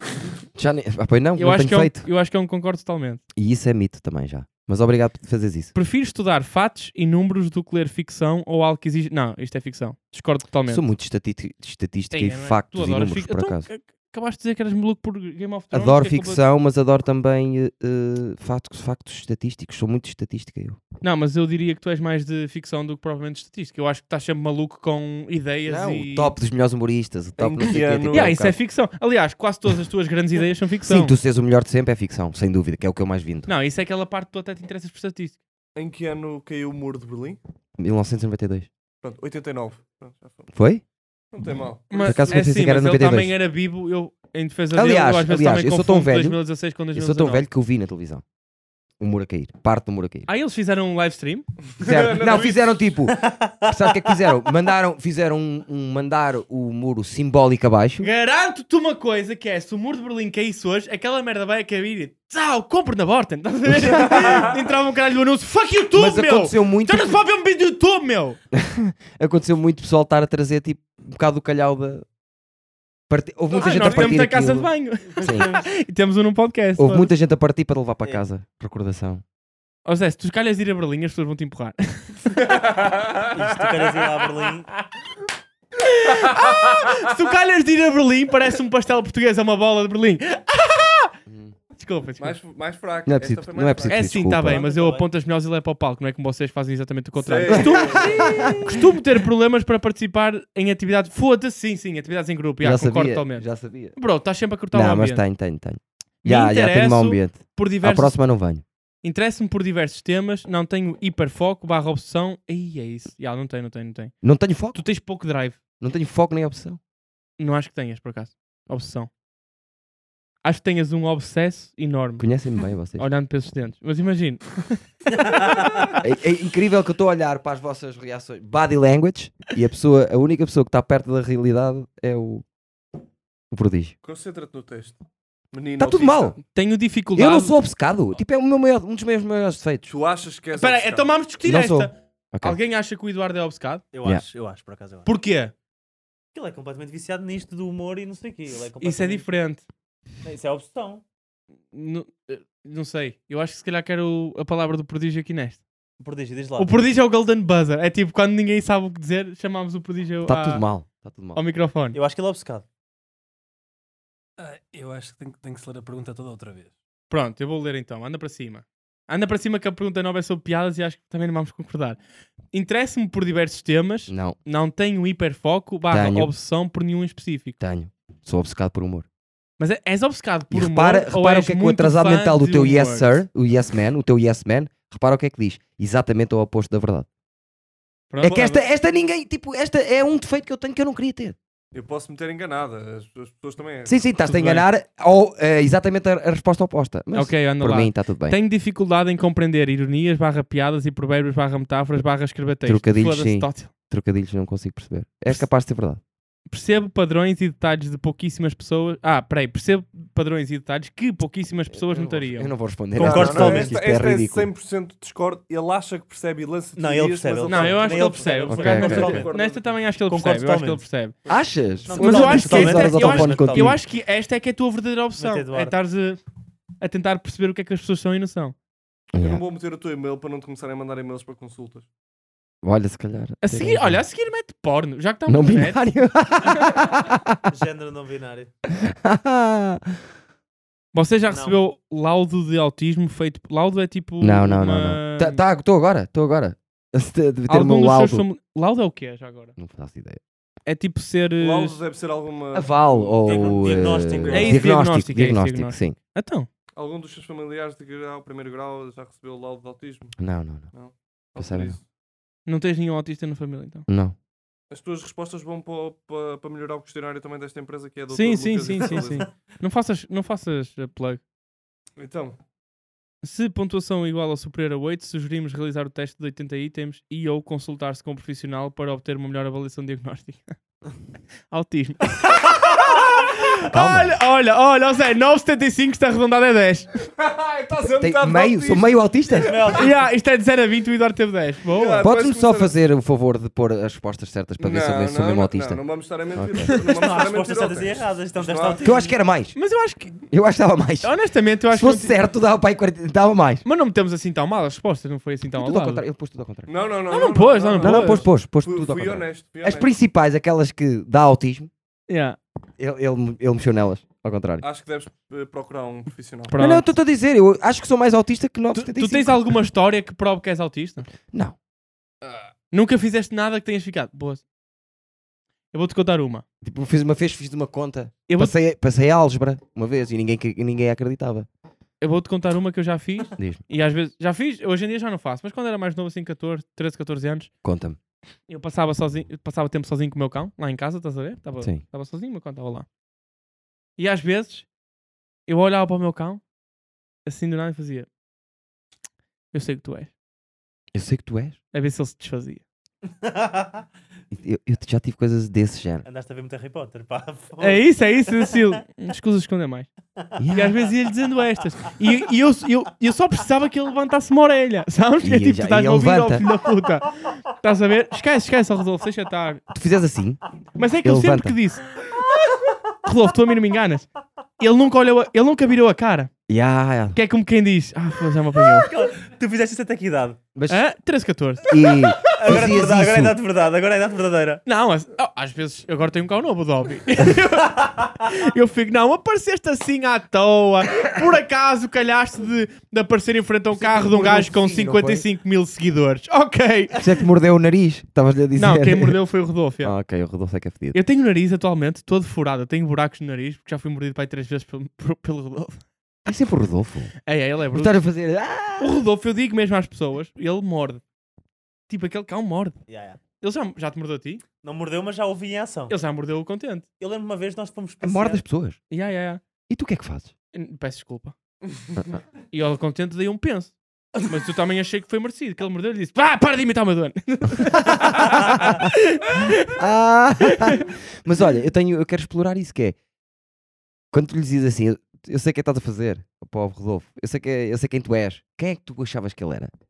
Já nem... ah, pois não, Eu, não acho tenho que é um, feito. eu acho que é um concordo totalmente. E isso é mito também já. Mas obrigado por fazeres isso. Prefiro estudar fatos e números do que ler ficção ou algo que exige. Não, isto é ficção. Discordo totalmente. Sou muito estati- estatística Ei, e não é? Tu factos e adoras números, fic- por Então, acaso. ac- Acabaste de dizer que eras maluco por Game of Thrones. Adoro que é complet- ficção, mas adoro também eh, eh, factos, factos estatísticos. Sou muito estatística eu. Não, mas eu diria que tu és mais de ficção do que provavelmente de estatística. Eu acho que estás sempre maluco com ideias Não, e. o top dos melhores humoristas, o top Em não sei o que quê, ano? tipo, Yeah, um isso é bocado- ficção. Aliás, quase todas as tuas grandes ideias são ficção. Sim, tu seres o melhor de sempre é ficção, sem dúvida, que é o que eu mais vindo. Não, isso é aquela parte que tu até te interessas por estatística. Em que ano caiu o muro de Berlim? 1992. Pronto, 89. Pronto, já foi. Foi? Não tem mal. Mas, acaso é pensei sim, que era mas ele 92. também era vivo, eu, em defesa Aliás, dele, eu às vezes aliás, também eu sou confundo tão velho. 2016 com Eu 2019. sou tão velho que eu vi na televisão. O muro a cair. Parte do muro a cair. Ah, eles fizeram um live stream? Fizeram- Não, não, não, fizeram tipo. Sabe o que é que fizeram? Mandaram, fizeram um, um- mandar o muro simbólico abaixo. Garanto-te uma coisa, que é, se o muro de Berlim caísse hoje, aquela merda vai cair e tchau, compre na Borten. estás a ver? Entrava um caralho do anúncio, fuck YouTube, Mas meu! aconteceu muito. Estás a ver um vídeo do YouTube, meu! Aconteceu muito pessoal estar a trazer tipo um bocado do calhau da. Parti- Houve muita Ah, gente nós a partir temos a casa de aquilo. banho. Sim. E temos um num podcast. Houve mano. muita gente a partir para levar para É. casa. Recordação. Ó Zé, se tu calhas ir a Berlim, as pessoas vão te empurrar. E se tu queres ir assim lá a Berlim, se tu calhas de ir a Berlim, parece um pastel português a uma bola de Berlim. Hum. Desculpa, desculpa. Mais, mais fraco. Não é Esta preciso- foi não é fraca. preciso- É sim, está desculpa. bem, mas eu Tá bem. aponto as melhores e levo para o palco, não é como vocês fazem exatamente o contrário. Sei. Costumo, costumo ter problemas para participar em atividades. Foda-se, sim, sim, atividades em grupo. Já, já concordo sabia. totalmente. Já sabia. Bro, estás sempre a cortar o Não, mas ambiente. tenho, tenho, tenho. Já, já tenho mau interesso ambiente. Por À diversos... próxima não venho. Interesso-me por diversos temas, não tenho hiperfoco, barra obsessão. Aí é isso. Já, não tem, não tem, não tem. Não tenho foco. Tu tens pouco drive. Não tenho foco nem opção. Não acho que tenhas, por acaso. Obsessão. Acho que tenhas um obsesso enorme. Conhecem-me bem vocês. Olhando para esses dentes. Mas imagino. É, é incrível que eu estou a olhar para as vossas reações. Body language. E a pessoa, a única pessoa que está perto da realidade é o, o prodígio. Concentra-te no texto. Menino Está Tá tudo autista. mal. Tenho dificuldade. Eu não sou obcecado. Tipo, é o meu maior- um dos meus maiores defeitos. Tu achas que és Espera, obcecado? então vamos discutir Não esta. sou. Ok. Alguém acha que o Eduardo é obcecado? Eu Yeah. acho, eu acho, por acaso. Eu acho. Porquê? Porque ele é completamente viciado nisto do humor e não sei o quê. Ele é Isso é completamente- diferente. Isso é obsessão. Não, eh, não sei. Eu acho que se calhar quero a palavra do prodígio aqui nesta. Prodígio, diz lá. O prodígio é o Golden Buzzer. É tipo, quando ninguém sabe o que dizer, chamamos o prodígio Está à- Tá tudo mal. Está tudo mal. ao microfone. Eu acho que ele é obcecado. Ah, eu acho que tenho, tenho que se ler a pergunta toda outra vez. Pronto, eu vou ler então. Anda para cima. Anda para cima que a pergunta nova é sobre piadas e acho que também não vamos concordar. Interessa-me por diversos temas. Não, Não tenho hiperfoco barra Hum. Tenho. obsessão por nenhum em específico. tenho. Sou obcecado por humor. Mas é- és obcecado por e humor repara, ou repara o és que é que o muito atrasado fã mental do de teu yes humor? sir, o yes man, o teu yes man, repara o que é que diz. Exatamente ao oposto da verdade. Pronto, É que esta, esta ninguém, tipo, esta é um defeito que eu tenho que eu não queria ter. Eu posso me ter enganado. As, as pessoas também. é- Sim, sim, estás-te a Tudo bem. enganar ou eh, exatamente a, a resposta oposta. Mas Ok, anda por lá. mim está tudo bem. Tenho dificuldade em compreender ironias, barra piadas e provérbios, barra metáforas, barra escrever texto. Trocadilhos, Foda-se, sim. Tótil. Trocadilhos não consigo perceber. És capaz de ser verdade. Percebo padrões e detalhes de pouquíssimas pessoas. Ah, peraí, percebo padrões e detalhes que pouquíssimas pessoas Eu não vou- notariam. Eu não vou responder. Concordo nada, totalmente. isto Esta, é esta é, ridículo. 100% discordo. Ele acha que percebe e lança Não, ele teorias, percebe, mas ele Não, eu acho Nem que ele ele percebe, percebe. ele Por acaso percebe. nesta- Ok, ok. Nesta também acho que ele Concordo percebe. Eu acho que ele totalmente. percebe. Achas? Não, Mas eu totalmente, acho que totalmente. esta é- horas ao eu telefone acho- contigo. eu acho que esta é que é a tua verdadeira opção. Mas, Eduardo. É estares a, a tentar perceber o que é que as pessoas são e não são. Eu não Yeah. vou meter o teu e-mail para não te começarem a mandar e-mails para consultas. Olha, se calhar. A seguir, olha, a seguir mete porno. Já que estamos Não na net. binário. Género não binário. Você já Não. recebeu laudo de autismo feito. Laudo é tipo. Não, não, não, uma- não. Tá, tá, estou agora, estou agora. Se te- Deve ter Algum um dos seus laudo. fam- Laudo é o que é já agora? Não faço ideia. É tipo ser. eh, Laudos deve ser alguma. Aval ou. eh, Diagnóstico. É isso, Diagnóstico, diagnóstico, é isso, diagnóstico, sim. Então. Algum dos seus familiares de grau, primeiro grau, já recebeu o laudo de autismo? Não, não, não. Ou Pensava por não. isso? Não tens nenhum autista na família, então. Não. As tuas respostas vão para, o- para, para melhorar o questionário também desta empresa que é a Dr. Sim, sim, Lucas e sim, sim, sim. Fortaleza. Não faças, não faças eh, plug. Então, Se pontuação igual ou superior a 8, sugerimos realizar o teste de 80 itens e ou consultar-se com um profissional para obter uma melhor avaliação diagnóstica. Autismo. Calma. Olha, olha, olha, ou seja, 9,75 está arredondado a é 10. estás a Tem metade meio, Tá autista. sou meio autista? yeah, isto é de 0 a 20, o Eduardo teve 10. Boa. Yeah. Podes-me Vais só começar a- fazer o favor de pôr as respostas certas para ver se eu mesmo sou mesmo autista? Não, não vamos estar a mentir. Ok. Não vamos Não há estar a mentir. respostas certas e Elton. erradas. Então, Isto não desta há- altura. Que eu acho que é- era mais. Mas eu acho que, Eu acho que dava mais. honestamente, eu Se acho que. não fosse ti- certo, dava para aí 40, dava mais. Mas não metemos assim tão mal as respostas, não foi assim tão Eu ao Então tudo ao lado. contrário, eu pus tudo ao contrário. Não, não, não. não pôs, não, Não, não, Pois. pôs, pôs, pôs Fui, tudo ao fui contrário. honesto. fui As honesto. principais, aquelas que dá autismo, Yeah. ele, ele, ele mexeu nelas, ao contrário. Acho que deves eh, procurar um profissional. Não, Pronto. não, eu estou a dizer, eu acho que sou mais autista que tu, 975. tu tens alguma história que prove que és autista? Não. Nunca fizeste nada que tenhas ficado. Boas. Eu vou-te contar uma. Tipo, fiz uma vez, fiz de uma conta. Eu vou- Passei, passei a álgebra uma vez e ninguém, e ninguém acreditava. Eu vou-te contar uma que eu já fiz. Diz-me. E às vezes, já fiz, hoje em dia já não faço, mas quando era mais novo, assim, 14, 13, 14 anos, Conta-me. eu passava, sozinho, eu passava tempo sozinho com o meu cão, lá em casa, estás a ver? Estava Sim. estava sozinho, o meu cão estava lá. E às vezes, eu olhava para o meu cão, assim do nada, e fazia: Eu sei que tu és. Eu sei que tu és. A ver se ele se desfazia. Eu, eu já tive coisas desse género. Andaste a ver muito Harry Potter, pá. É isso, é isso, Cecil. Escusa esconder mais. E às Yeah. vezes ia-lhe dizendo estas. E, e eu, eu, eu só precisava que ele levantasse uma orelha, sabes? E é tipo, já- tu estás e a ouvir, ó levanta. filho da puta. Estás a ver? Esquece, esquece, ó Rodolfo, deixa estar. Tu fizes assim? Mas é que Ele eu sempre levanta. que disse, Rodolfo, tu a mim não me enganas. Ele nunca olhou, a- ele nunca virou a cara. Yeah, yeah. O que é como quem diz? Ah, pô, já me apanhou. Tu fizeste isso até que idade? Mas Hã? 13, 14. e Agora é, de verdade, fazias agora é isso. idade de verdade, agora é idade verdadeira. Não, mas- oh, às vezes eu agora tenho um carro novo, Dobby. eu fico, não, apareceste assim à toa. Por acaso calhaste de, de aparecer em frente a um carro de um mordeu gajo o com focinho, não foi? 55 mil seguidores. Ok. Isso é que mordeu o nariz. Estavas-lhe a dizer. Não, quem mordeu foi o Rodolfo. yeah. Ah, ok, o Rodolfo é que é fedido. Eu tenho o nariz atualmente todo furado, eu tenho buracos no nariz porque já fui mordido para aí três vezes pelo, por- pelo Rodolfo. É sempre o Rodolfo. É, é, ele é Por bruto. estar a fazer. "Ah!" O Rodolfo, eu digo mesmo às pessoas, ele morde. Tipo, aquele cão morde. Yeah, yeah. Ele já, já te mordeu a ti? Não mordeu, mas já ouvi em ação. Ele já mordeu o contente. Eu lembro uma vez nós fomos passear. Morde as pessoas. Ya, ya, ya. E tu o que é que fazes? Eu- Peço desculpa. e ele contente dei um penso. Mas eu também achei que foi merecido. Que ele mordeu e disse: Pá, para de imitar o meu dono. Ah! Mas olha, eu tenho, eu quero explorar isso que é. Quando tu lhes dizes assim, eu, eu sei o que é que estás a fazer, ó pobre Rodolfo, eu sei, que, é- eu sei quem tu és. Quem é que tu achavas que ele era?